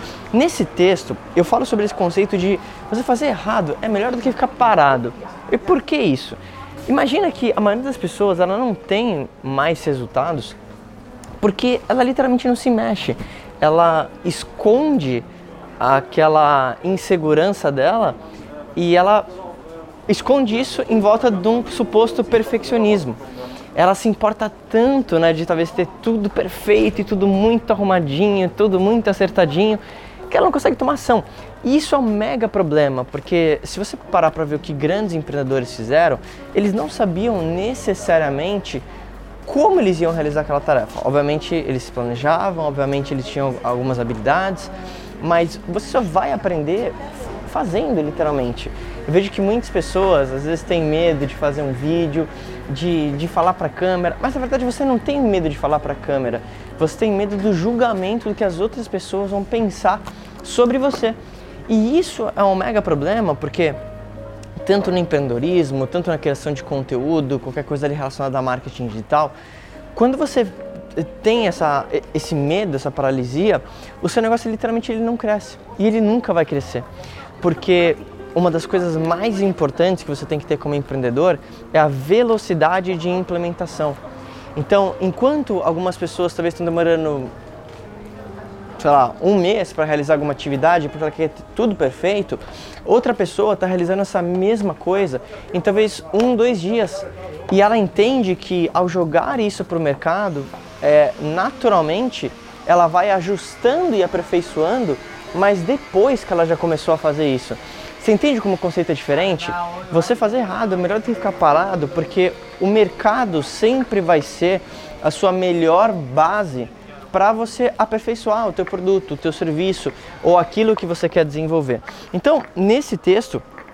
Nesse texto, eu falo sobre esse conceito de você fazer errado é melhor do que ficar parado. E por que isso? Imagina que a maioria das pessoas ela não tem mais resultados porque ela literalmente não se mexe. Ela esconde aquela insegurança dela e ela esconde isso em volta de um suposto perfeccionismo. Ela se importa tanto, né, de talvez ter tudo perfeito e tudo muito arrumadinho, tudo muito acertadinho, que ela não consegue tomar ação. E isso é um mega problema, porque se você parar para ver o que grandes empreendedores fizeram, eles não sabiam necessariamente como eles iam realizar aquela tarefa. Obviamente eles se planejavam, obviamente eles tinham algumas habilidades, mas você só vai aprender fazendo literalmente. Eu vejo que muitas pessoas às vezes têm medo de fazer um vídeo, de, de falar para a câmera, mas na verdade você não tem medo de falar para a câmera, você tem medo do julgamento do que as outras pessoas vão pensar sobre você. E isso é um mega problema porque tanto no empreendedorismo, tanto na criação de conteúdo, qualquer coisa relacionada a marketing digital, quando você tem essa, esse medo, essa paralisia, o seu negócio literalmente ele não cresce e ele nunca vai crescer, porque uma das coisas mais importantes que você tem que ter como empreendedor é a velocidade de implementação. Então, enquanto algumas pessoas talvez estão demorando, sei lá, um mês para realizar alguma atividade, porque ela quer tudo perfeito, outra pessoa está realizando essa mesma coisa em talvez um, dois dias. E ela entende que ao jogar isso para o mercado, é, naturalmente ela vai ajustando e aperfeiçoando, mas depois que ela já começou a fazer isso. Você entende como o conceito é diferente? Você fazer errado é melhor do que ficar parado, porque o mercado sempre vai ser a sua melhor base para você aperfeiçoar o teu produto, o teu serviço ou aquilo que você quer desenvolver. Então, nesse texto